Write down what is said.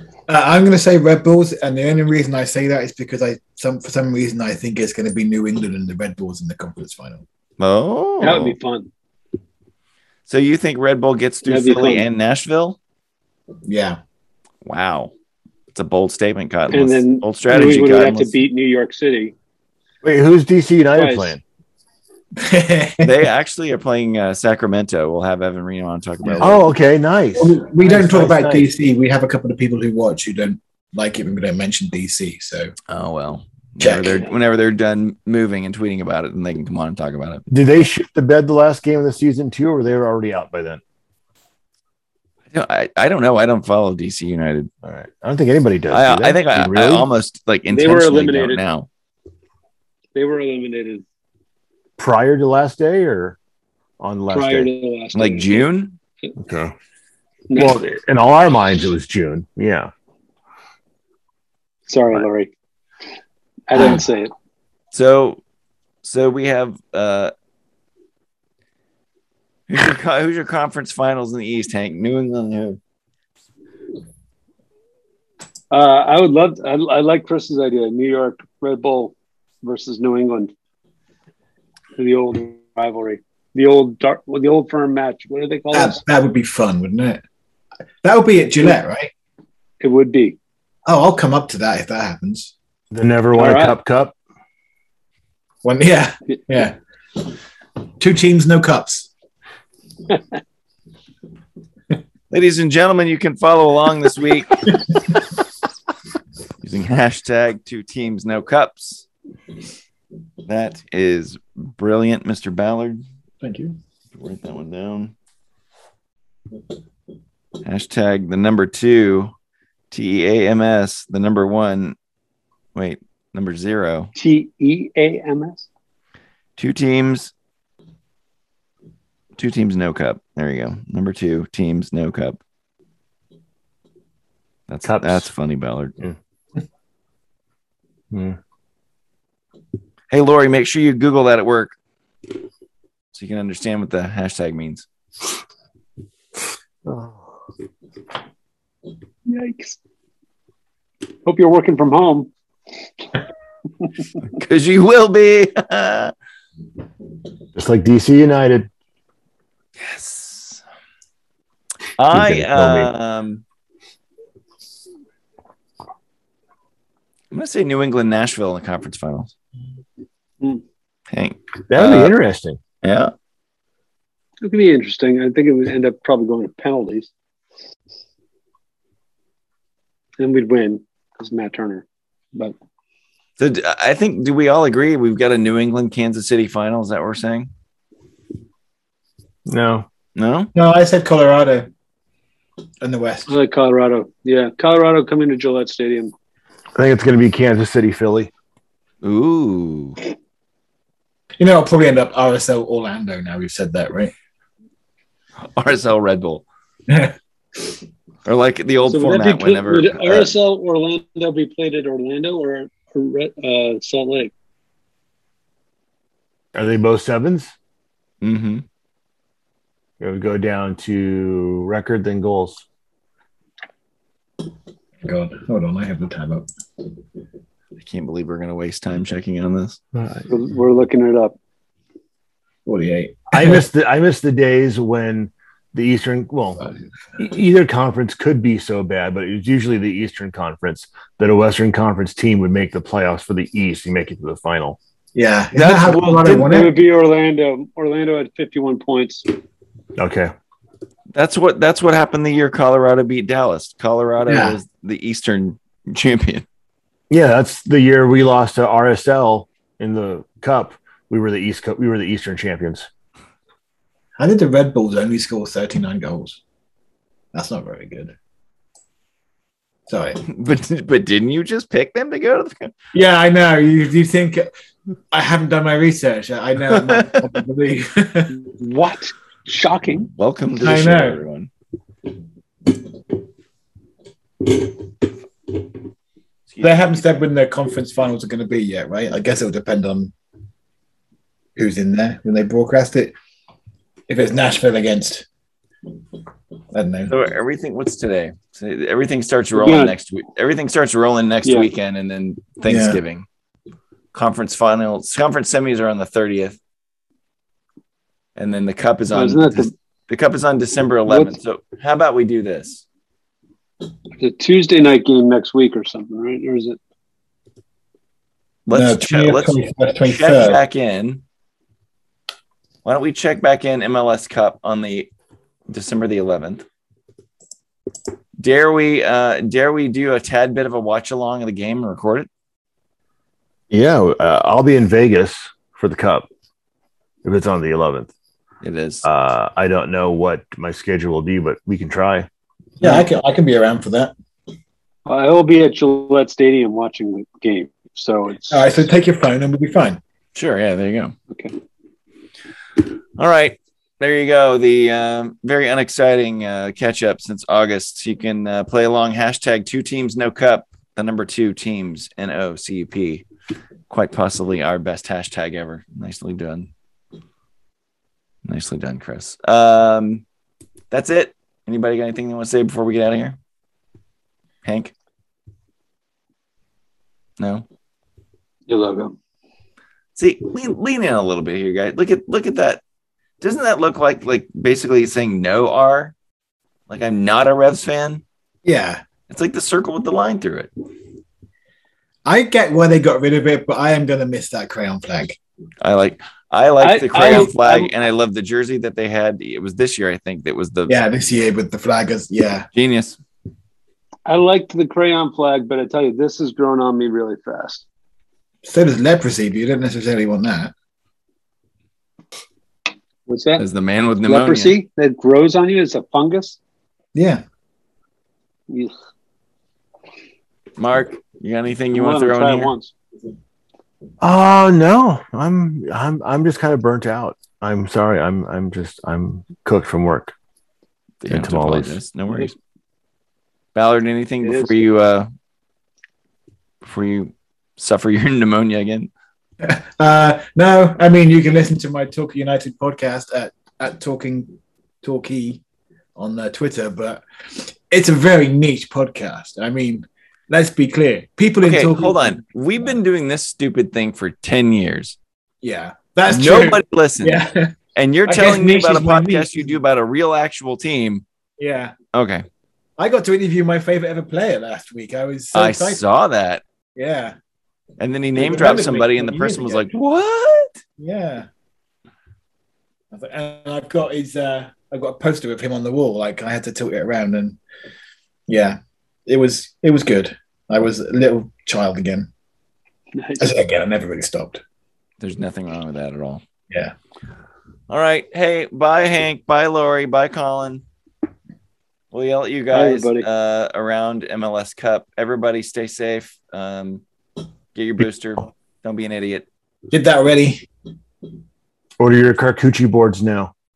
Uh, I'm going to say Red Bulls, and the only reason I say that is because I some for some reason I think it's going to be New England and the Red Bulls in the conference final. Oh, That would be fun. so you think Red Bull gets through That'd be Philly fun. and Nashville? Yeah, Wow, it's a bold statement, Cotton. And Let's- then bold strategy, Strategy would Cotton. have to Let's- beat New York City. Wait, who's DC United Twice. playing? they actually are playing uh, Sacramento. We'll have Evan Reno on talk about. it later. Oh, okay, nice. we Nice, don't talk nice, about nice. DC. We have a couple of people who watch who don't like it when we don't mention DC. So oh well. Whenever Check. they're, whenever they're done moving and tweeting about it, then they can come on and talk about it. Did they shoot the bed the last game of the season too, or were they already out by then? No, I, I don't know. I don't follow DC United. All right, I don't think anybody does. I, do they? I think I, um, You really? I almost like They were intentionally eliminated. don't now. They were eliminated prior to last day or on the last prior day. to the last Like game. June. okay. No, Well, in all our minds, it was June. Yeah. sorry, Laurie. I didn't say it. So, so we have uh, who's your, co- who's your conference finals in the East? Hank, New England. Who? Uh, I would love. I, I like Chris's idea. New York Red Bull versus New England. The old rivalry. The old dark. well, The old firm match. What do they call that, this? that would be fun, wouldn't it? That would be at Gillette, right? It would be. Oh, I'll come up to that if that happens. The never won All right. a cup cup. One, yeah, yeah. Two teams, no cups. Ladies and gentlemen, you can follow along this week using hashtag two teams no cups. That is brilliant, Mr. Ballard. Thank you. Write that one down. Hashtag the number two, T E A M S, the number one, wait, number zero. T E A M S. Two teams. Two teams, no cup. There you go. Number two teams, no cup. That's Cups. that's funny, Ballard. Hmm. Hey, Lori, make sure you Google that at work so you can understand what the hashtag means. Yikes. Hope you're working from home. Because you will be. Just like DC United. yes. I gonna kill me. um. I'm gonna say New England Nashville in the conference finals. Hmm. Hank. That would Uh, be interesting. Yeah. It could be interesting. I think it would end up probably going to penalties. And we'd win because Matt Turner. But So d- I think do we all agree we've got a New England Kansas City final? Is that what we're saying? No. No. No, I said Colorado and the West. I like Colorado. Yeah. Colorado coming to Gillette Stadium. I think it's going to be Kansas City, Philly. Ooh. You know, I'll probably end up RSL Orlando now. We've said that, right? RSL Red Bull or like the old So would that format. be pla- whenever would uh, RSL Orlando be played at Orlando or, or uh, Salt Lake? Are they both sevens? mhm. It would go down to record, then goals. God, hold on, I have the tab up. I can't believe we're gonna waste time checking on this. We're, we're looking it up. Forty-eight. I miss the I miss the days when the Eastern well e- either conference could be so bad, but it was usually the Eastern Conference that a Western Conference team would make the playoffs for the East and make it to the final. Yeah, isn't That's- that how well, Colorado didn't won It it? would be Orlando. Orlando had 51 points. Okay. That's what that's what happened the year Colorado beat Dallas. Colorado Yeah. was the Eastern champion. Yeah, that's the year we lost to RSL in the cup. We were the East Cup, we were the Eastern champions. How did the Red Bulls only score thirty-nine goals? That's not very good. Sorry. But but didn't you just pick them to go to the? Yeah, I know. You, you think I haven't done my research? I know. I'm not- I don't believe. What? Shocking. Welcome to the I show, know. everyone. they haven't said when their conference finals are going to be yet, right? I guess it will depend on who's in there when they broadcast it. If it's Nashville against, I don't know. So everything, what's today? So everything starts rolling Yeah. next week. Everything starts rolling next Yeah. weekend, and then Thanksgiving, conference finals, conference semis are on the thirtieth, and then the cup is on. Isn't that the, the cup is on December eleventh. So how about we do this? the Tuesday night game next week or something, right? Or is it? Let's No, check, let's 21st, check 23rd. back in Why don't we check back in MLS Cup on the December the 11th? Dare we? Uh, dare we do a tad bit of a watch along of the game and record it? Yeah, uh, I'll be in Vegas for the Cup if it's on the 11th. It is. Uh, I don't know what my schedule will be, but we can try. Yeah, I can I can be around for that. I will be at Gillette Stadium watching the game, so it's All right, so take your phone and we'll be fine. Sure. Yeah. There you go. okay. All right. There you go. The um, very unexciting uh, catch up since August. You can uh, play along hashtag two teams, no cup, the number two teams, N O C U P. Quite possibly our best hashtag ever. Nicely done. Nicely done, Chris. Um, that's it. Anybody got anything they want to say before we get out of here? Hank? No? Your logo. See, lean, lean in a little bit here, guys. Look at look at that. Doesn't that look like like basically saying no R? Like I'm not a Revs fan. Yeah, It's like the circle with the line through it. I get why they got rid of it, but I am gonna miss that crayon flag. I like I like I- the crayon I- flag, I- and I love the jersey that they had. It was this year, I think. That was the Yeah, this year with the flag is yeah. genius. I liked the crayon flag, but I tell you, this has grown on me really fast. So does leprosy, but you don't necessarily want that. What's that? As the man with pneumonia. Leprosy that grows on you as a fungus. Yeah. You, Mark, you got anything you Come want on, to throw try in it here? once. Uh no, I'm I'm I'm just kind of burnt out. I'm sorry. I'm I'm just I'm cooked from work. You don't have to Tamales. apologize. No worries. Ballard, anything It is- before you uh before you suffer your pneumonia again? Uh, no, I mean you can listen to my Talk United podcast at at Talking Talkie on uh, Twitter, but it's a very niche podcast. I mean, let's be clear: people in Okay, Torquay- hold on. We've been doing this stupid thing for 10 years. Yeah, that's Nobody true. listens. Yeah, And you're I telling guess me niche about a is my niche, podcast you isn't do it? about a real actual team. yeah. Okay. I got to interview my favorite ever player last week. I was so I excited. saw that. Yeah, And then he They name dropped remembered somebody, me and the from person was years like, ago. What? yeah. I was like- And I've got his. Uh, I've got a poster of him on the wall. Like I had to tilt it around, and yeah, it was it was good. I was a little child again. I Nice. said again, I never really stopped. There's nothing wrong with that at all. Yeah. All right. Hey, bye, Hank. Bye, Lori. Bye, Colin. We'll yell at you guys everybody. uh, around MLS Cup. Everybody stay safe. Um, get your booster. Don't be an idiot. Did that already. Order your Carcucci boards now.